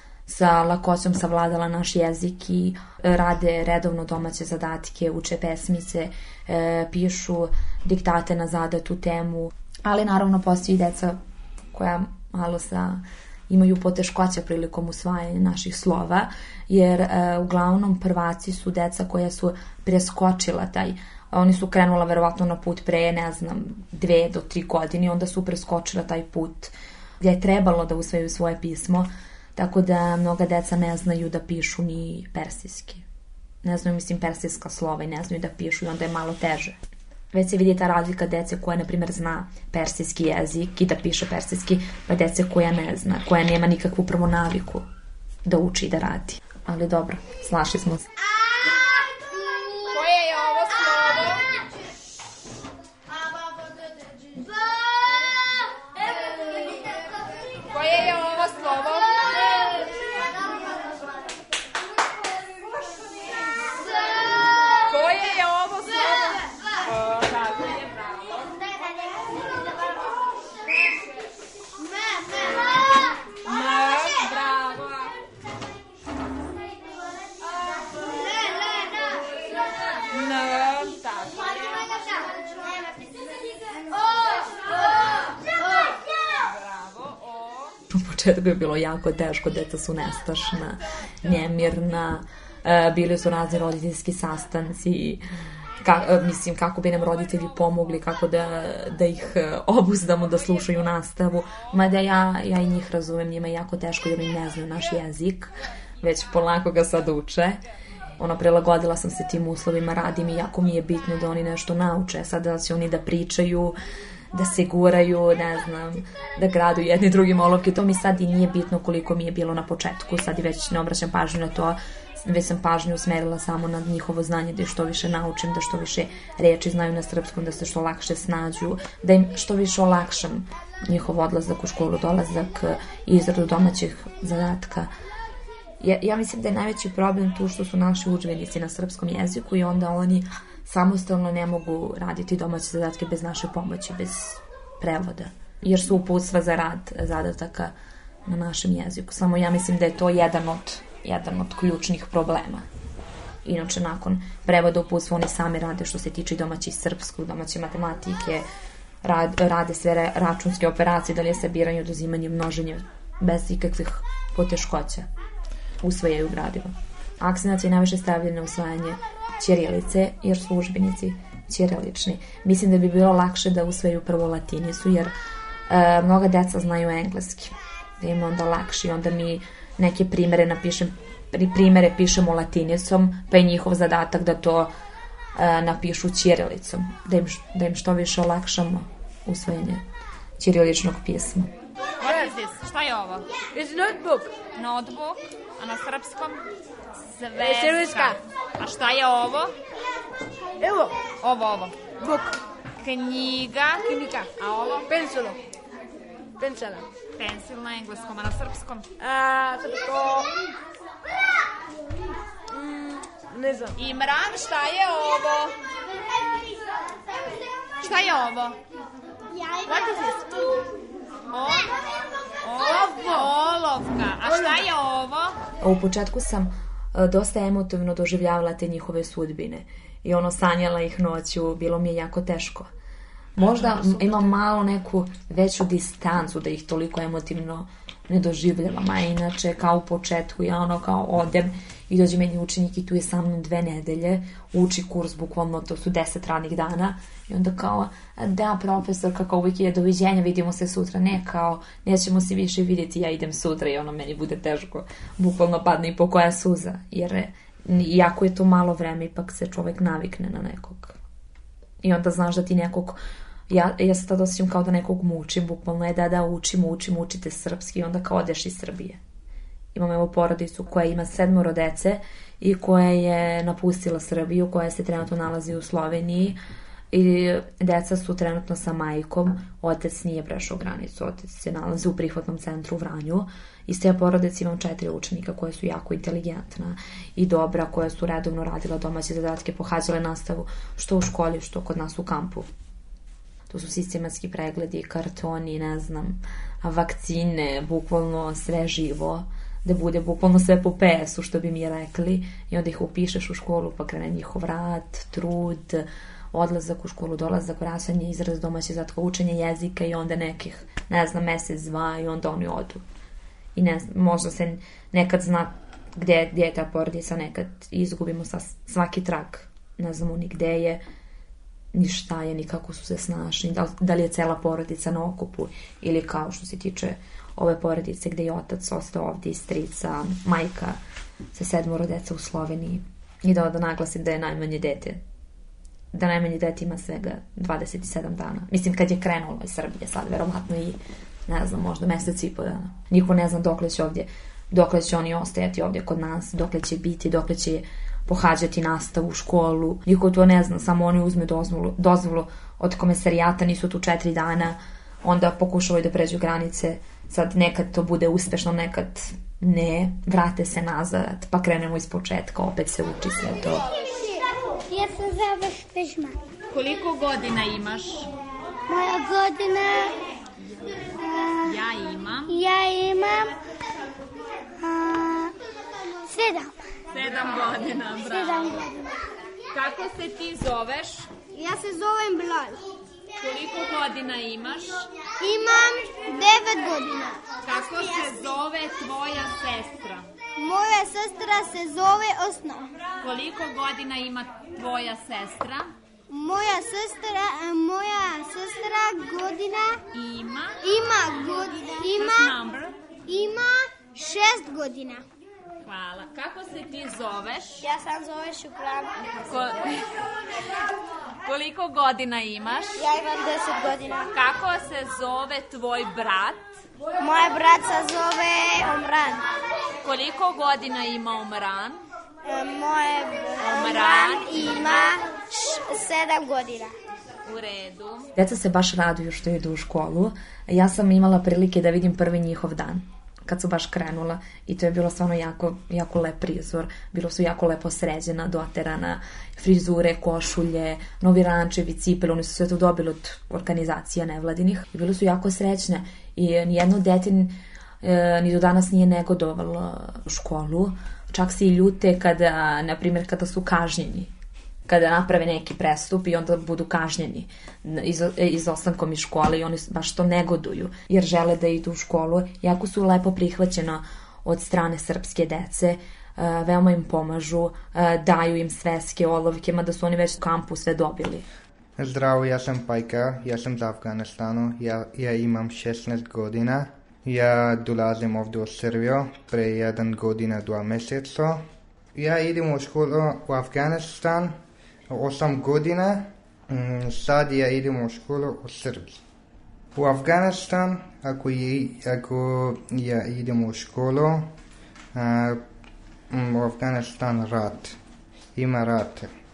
sa lakoćom savladala naš jezik i rade redovno domaće zadatke, uče pesmice, e, pišu diktate na zadatu temu, ali naravno postoji deca koja malo sa imaju poteškoća prilikom usvajanja naših slova, jer e, uglavnom prvaci su deca koja su preskočila taj oni su krenula verovatno na put pre, ne znam, dve do tri godine i onda su preskočila taj put gdje je trebalo da usvaju svoje pismo, tako da mnoga deca ne znaju da pišu ni persijski. Ne znaju, mislim, persijska slova i ne znaju da pišu i onda je malo teže. Već se vidi ta razlika dece koja, na primjer, zna persijski jezik i da piše persijski, pa dece koja ne zna, koja nema nikakvu prvo naviku da uči i da radi. Ali dobro, slašli smo se. Početku je bilo jako teško, deca su nestašna, njemirna, e, bili su razni roditeljski sastanci, ka, e, mislim, kako bi nam roditelji pomogli, kako da, da ih e, obuzdamo da slušaju nastavu. Mada ja, ja i njih razumem, njima je jako teško jer oni ne znaju naš jezik, već polako ga sad uče. Ono, prilagodila sam se tim uslovima, radim i jako mi je bitno da oni nešto nauče. Sada da će oni da pričaju, da se guraju, ne znam, da gradu jedni drugim olovke, to mi sad i nije bitno koliko mi je bilo na početku, sad i već ne obraćam pažnju na to, već sam pažnju usmerila samo na njihovo znanje, da što više naučim, da što više reči znaju na srpskom, da se što lakše snađu, da im što više olakšam njihov odlazak u školu, dolazak i izradu domaćih zadatka. Ja, ja mislim da je najveći problem tu što su naši učbenici na srpskom jeziku i onda oni samostalno ne mogu raditi domaće zadatke bez naše pomoći, bez prevoda. Jer su uputstva za rad zadataka na našem jeziku. Samo ja mislim da je to jedan od, jedan od ključnih problema. Inače, nakon prevoda uputstva oni sami rade što se tiče domaći srpskog, domaće matematike, rad, rade sve računske operacije, da li je sabiranje, oduzimanje, množenje, bez ikakvih poteškoća. Usvajaju gradivo. Aksenac je najviše stavljen na usvajanje ćirilice, jer su užbenici ćirilični. Mislim da bi bilo lakše da usvaju prvo latinicu, jer e, mnoga deca znaju engleski. Da im onda lakše i onda mi neke primere napišem, primere pišemo latinicom, pa je njihov zadatak da to e, napišu ćirilicom, da im, da im što više olakšamo usvojenje ćiriličnog pisma. Is this? Šta je ovo? It's notebook. Notebook, a na srpskom? Zvezka. A šta je ovo? Evo. Ovo, ovo. Book. Knjiga. Knjiga. A ovo? Pensilo. Pensala. Pensil na engleskom, a na srpskom? A, sad to... Mm, ne znam. Imran, šta je ovo? Šta je ovo? What is this? Ovo. Olovka. A šta je ovo? U početku sam e, dosta emotivno doživljavala te njihove sudbine i ono sanjala ih noću, bilo mi je jako teško. Možda imam malo neku veću distancu da ih toliko emotivno ne doživljavam, a inače kao u početku ja ono kao odem i dođe meni učenik i tu je sa mnom dve nedelje, uči kurs bukvalno, to su deset ranih dana. I onda kao, da profesor, kako uvijek je doviđenja, vidimo se sutra, ne kao, nećemo se više vidjeti, ja idem sutra. I ono meni bude teško, bukvalno padne i po koja suza, jer iako je to malo vreme, ipak se čovek navikne na nekog. I onda znaš da ti nekog ja, ja se tada osjećam kao da nekog mučim, bukvalno je da da učim, učim, učite srpski i onda kao odeš iz Srbije. Imam evo porodicu koja ima sedmoro dece i koja je napustila Srbiju, koja se trenutno nalazi u Sloveniji i deca su trenutno sa majkom, otac nije prešao granicu, otac se nalazi u prihvatnom centru u Vranju. Iz te porodice imam četiri učenika koje su jako inteligentna i dobra, koje su redovno radila domaće zadatke, pohađale nastavu što u školi, što kod nas u kampu. To su sistematski pregledi, kartoni, ne znam, vakcine, bukvalno sve živo da bude bukvalno sve po PS-u, što bi mi rekli, i onda ih upišeš u školu, pa krene njihov rad, trud, odlazak u školu, dolazak, vraćanje, izraz domaće zatko, učenje jezika i onda nekih, ne znam, mesec, dva i onda oni odu. I ne znam, možda se nekad zna gde, gde je ta porodica, nekad izgubimo sa svaki trak, ne znamo ni gde je, ni šta je, ni kako su se snašli, da, da li je cela porodica na okupu ili kao što se tiče ove porodice gde je otac ostao ovdje iz strica, majka sa sedmoro deca u Sloveniji i da, da naglasim da je najmanje dete da najmanje dete ima svega 27 dana. Mislim, kad je krenulo iz Srbije sad, verovatno i, ne znam, možda mesec i po dana. Niko ne zna dokle će ovdje, dokle će oni ostajati ovdje kod nas, dokle će biti, dokle će pohađati nastavu u školu. Niko to ne zna, samo oni uzme dozvolu, dozvolu od komesarijata, nisu tu četiri dana, onda pokušavaju da pređu granice, sad nekad to bude uspešno, nekad ne, vrate se nazad, pa krenemo iz početka, opet se uči sve to. Ja se zove Špežma. Koliko godina imaš? Moja godina... A, Ja imam ja imam... A, sedam. Sedam godina, Sedam bravo. godina. Kako se ti zoveš? Ja se zovem Bilal. Koliko godina imaš? Imam devet godina. Kako se zove tvoja sestra? Moja sestra se zove Osno. Koliko godina ima tvoja sestra? Moja sestra, moja sestra godina Ima ima godina, ima, First number. ima šest godina. Hvala. Kako se ti zoveš? Ja sam zove Šukran. Ko... Koliko godina imaš? Ja imam deset godina. Kako se zove tvoj brat? Moja brat se zove Omran. Koliko godina ima Omran? E, Moje Omran Omran ima š- sedam godina. U redu. Deca se baš raduju što idu u školu. Ja sam imala prilike da vidim prvi njihov dan kad su baš krenula. I to je bilo stvarno jako, jako lep prizor. Bilo su jako lepo sređena, doterana, frizure, košulje, novi rančevi, cipele, oni su sve to dobili od organizacija nevladinih. I bili su jako srećne. I nijedno detin e, ni do danas nije negodovala školu. Čak se i ljute kada, na primjer, kada su kažnjeni kada naprave neki prestup i onda budu kažnjeni iz, izostankom iz škole i oni baš to negoduju jer žele da idu u školu, jako su lepo prihvaćena od strane srpske dece, uh, veoma im pomažu, uh, daju im sveske, olovke, mada su oni već u kampu sve dobili. Zdravo, ja sam Pajka, ja sam iz Afganistanu, ja, ja imam 16 godina. Ja dolazim ovdje u Srbiju pre jedan godina, dva meseca. Ja idem u školu u Afganistan, 8 godina, mm, sad ja idem u školu u Srbiji. U Afganistan, ako, je, ako ja idem u školu, u Afganistan rat. Ima rat.